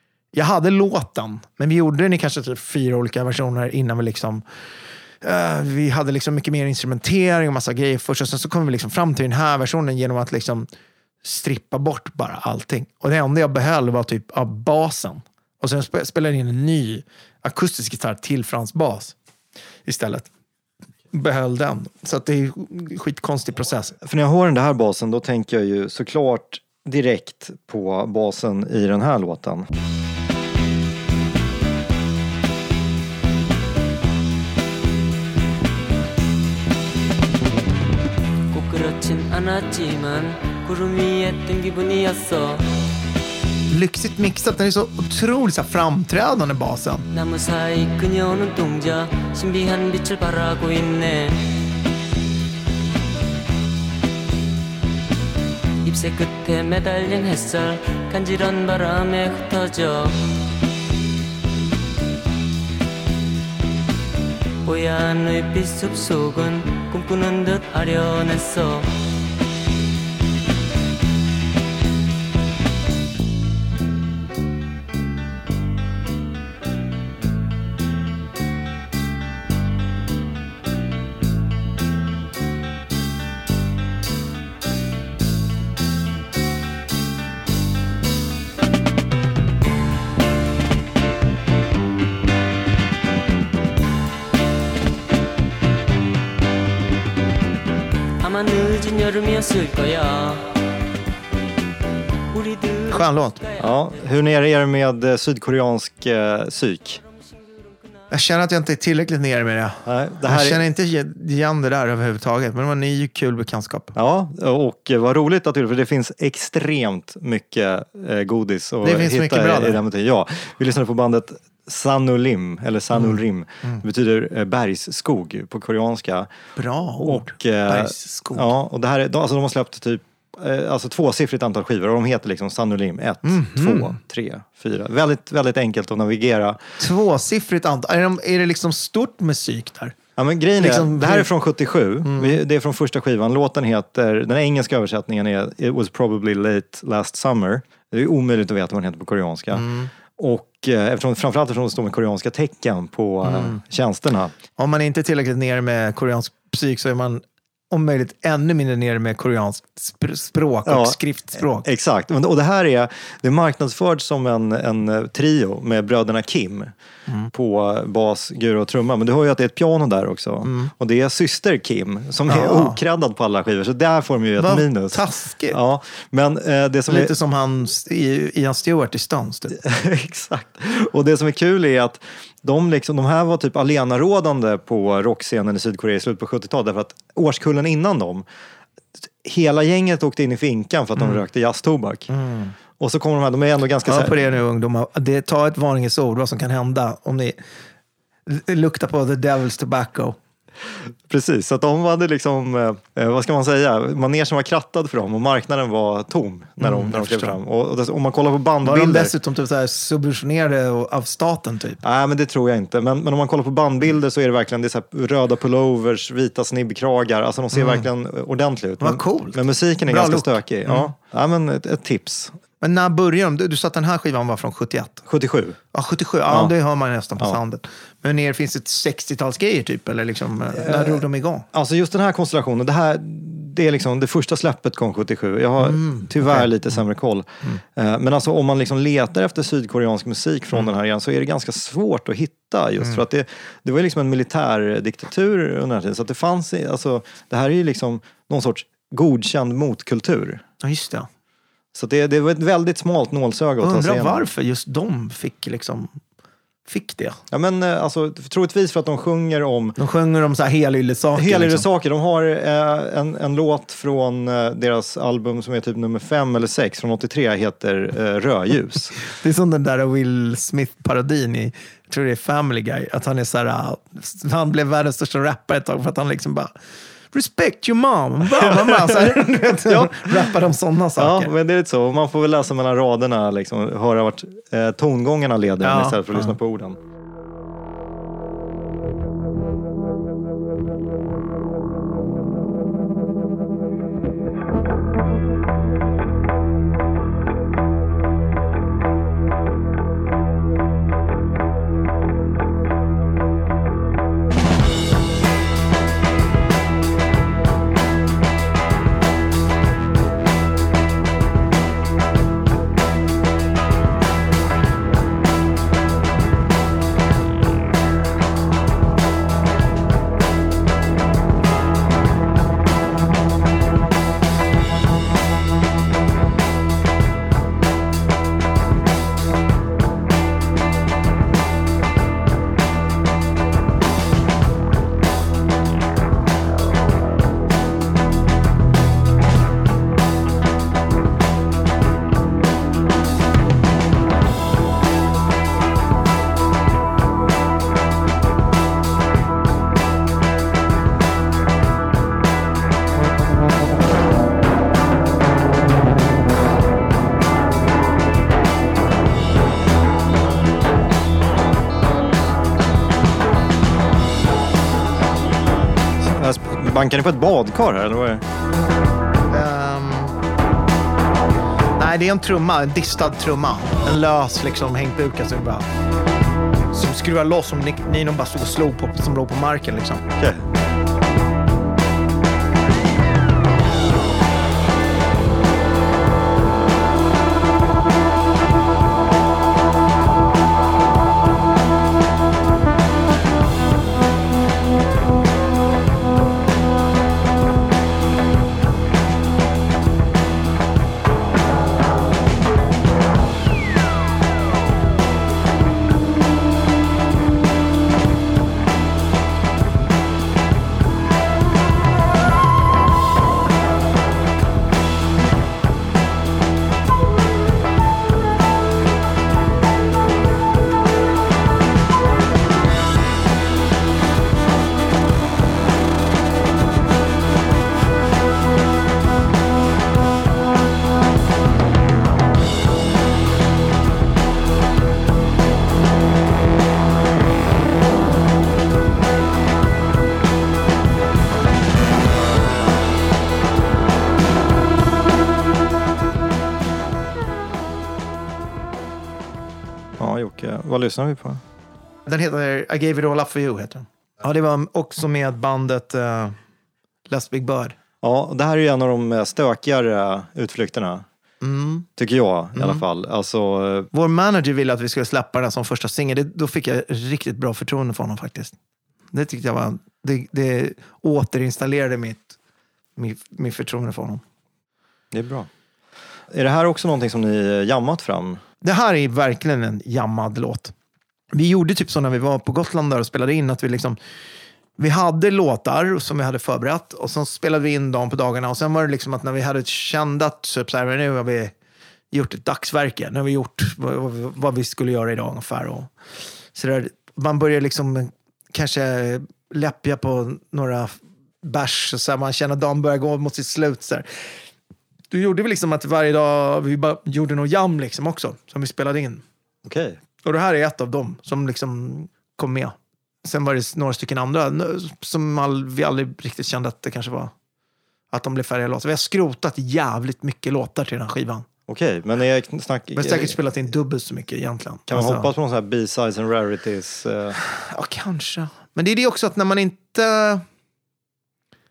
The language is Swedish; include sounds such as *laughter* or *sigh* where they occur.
jag hade låten, men vi gjorde den i kanske typ fyra olika versioner innan vi liksom, Uh, vi hade liksom mycket mer instrumentering och massa grejer först och sen så kom vi liksom fram till den här versionen genom att liksom strippa bort bara allting. Och det enda jag behöll var typ av basen. Och sen spelade jag in en ny akustisk gitarr till Frans bas istället. Behöll den. Så att det är en skitkonstig process. För när jag hör den här basen då tänker jag ju såklart direkt på basen i den här låten. 꼭 그렇진 않았지만 구름 위에 뜬 기분이었어 Lyxigt mixat. Den är så otroligt så här framträdande basen. 나무 사이 그녀는 동자 신비한 빛을 발하고 있네 잎새 끝에 매달린 햇살 간지런 바람에 흩어져 뽀얀 눈빛 숲속은 꿈꾸는 듯 아련했어 Skön låt. Ja, hur nere är det med eh, sydkoreansk eh, psyk? Jag känner att jag inte är tillräckligt nere med det. Nej, det jag här känner är, inte igen det där överhuvudtaget. Men det var en ny kul bekantskap. ja, och eh, vad roligt att du för det finns extremt mycket eh, godis att Det finns hitta mycket bra i, i den. Ja, vi lyssnade på bandet Sanulim, eller Sanulrim. Mm. Det betyder eh, bergsskog på koreanska. Bra ord. Och, eh, Bergsskog. Ja, och det här är, alltså de har släppt typ eh, alltså tvåsiffrigt antal skivor och de heter liksom Sanulim 1, Mhm. 2, 3, 4. Väldigt, väldigt enkelt att navigera. Tvåsiffrigt antal. Är, de, är det liksom stort musik där? Ja, men grejen är, Liksom- det här är från 77. Mm. Det är från första skivan. Låten heter, den engelska översättningen är It was probably late last summer. Det är omöjligt att veta vad den heter på koreanska. Mm. Och eh, eftersom, framförallt eftersom det står med koreanska tecken på eh, Mm. tjänsterna. Om man inte är tillräckligt nere med koreansk musik så är man om möjligt ännu mindre nere med koreanskt sp- språk och Ja, skriftspråk. Exakt, Men- och det här är, det är marknadsfört som en, en eh, trio med bröderna Kim Mm. på bas, gura och trumma. Men du hör ju att det är ett piano där också. Och det är syster Kim som är Mm. Ja. okräddad på alla skivor. Så där får de ju ett Vad minus. taskigt. Ja, men eh, det som Lite är... som han, Ian Stewart i Stones. Typ. *laughs* Exakt. Och det som är kul är att de, liksom, de här var typ alenarådande på rockscenen i Sydkorea i slutet på 70-talet. Därför att årskullen innan dem, hela gänget åkte in i finkan för att de rökte jazztobak. Och så kommer de här, de är ändå ganska... Hör på det nu ungdomar. Det, ta ett varningens ord vad som kan hända om ni luktar på the devil's tobacco. Precis, så att de hade liksom, eh, vad ska man säga, manegen var krattad för dem och marknaden var tom när de, när de klev fram. Och, och det, om man kollar på Var de bandbilder... dessutom typ så här subventionerade av staten typ? Nej, men det tror jag inte. Men, men om man kollar på bandbilder så är det verkligen det är röda pullovers, vita snibbkragar. Alltså de ser verkligen ordentligt ut. Vad coolt. Men musiken är Bra ganska look. stökig. Ja. Ja, men ett, ett tips. Men när började de? Du, du sa att den här skivan var från 71? 77. Ja, 77. Ja, Ja. det hör man nästan på Ja. soundet. Men ner finns det 60-talsgrejer typ? Eller liksom, eh, när drog de igång? Alltså just den här konstellationen, det här det är liksom det första släppet kom 77. Jag har tyvärr okej. lite sämre koll. Eh, Men alltså om man liksom letar efter sydkoreansk musik från den här igen så är det ganska svårt att hitta just för att det, det var liksom en militärdiktatur under den här tiden. Så det fanns, alltså det här är ju liksom någon sorts godkänd motkultur. Ja, just det. Så det, det var ett väldigt smalt nålsöga att ta sig Undrar igenom. varför just de fick liksom fick det. Ja, men eh, alltså, troligtvis för att de sjunger om De sjunger om så här helylle-saker. Helylle liksom. saker. De har eh, en, en låt från eh, deras album som är typ nummer fem eller sex från 83 heter eh, Rödljus. *laughs* Det är som den där Will Smith-parodin i, jag tror det är Family Guy, att han är så här, ah, han blev världens största rappare ett tag för att han liksom bara Respect your mom. Bra. *laughs* Så här, du vet, Ja. Rappar om sådana ja, saker. men det är lite så. Man får väl läsa mellan raderna, liksom, höra vart eh, tongångarna leder Ja, istället för att ja. lyssna på orden. Bankar ni på ett badkar här eller vad är det? Ehm, nej, det är en trumma, en distad trumma. En lös liksom hängbuka som bara som skruvar loss som Nino bara stod och slog på, som låg på marken liksom. Okej. Lyssnar vi på? Den heter I gave it all up for you. Heter den. Ja, det var också med bandet uh, Last Big Bird. Ja, det här är ju en av de stökigare utflykterna. Tycker jag i alla fall. Alltså, eh, Vår manager ville att vi skulle släppa den som första singel. Det- Då fick jag riktigt bra förtroende för honom faktiskt. Det tyckte jag var... Det, det återinstallerade mitt, mitt, mitt förtroende för honom. det är bra. Är det här också någonting som ni jammat fram? Det här är verkligen en jammad låt. Vi gjorde typ så när vi var på Gotland där och spelade in att vi liksom vi hade låtar som vi hade förberett och sen spelade vi in dem på dagarna och sen var det liksom att när vi hade känt att typ så här, nu har vi gjort ett dagsverke, nu har vi gjort vad, vad- vi skulle göra idag ungefär. Och så där, man börjar liksom kanske läppja på några bärs och så här, man känner att dagen börjar gå mot sitt slut. Så här. Då gjorde vi liksom att varje dag vi bara gjorde något jam liksom också som vi spelade in. Okej. Och det här är ett av dem som liksom kom med. Sen var det några stycken andra som all, vi aldrig riktigt kände att det kanske var att de blev färdiga låtar. Vi har skrotat jävligt mycket låtar till den här skivan. Okej, men är snack... Har säkert spelat in dubbelt så mycket egentligen. Kan man Alltså, hoppas på någon sån här B-sides and rarities? eh, Ja, kanske. Men det är det också att när man inte...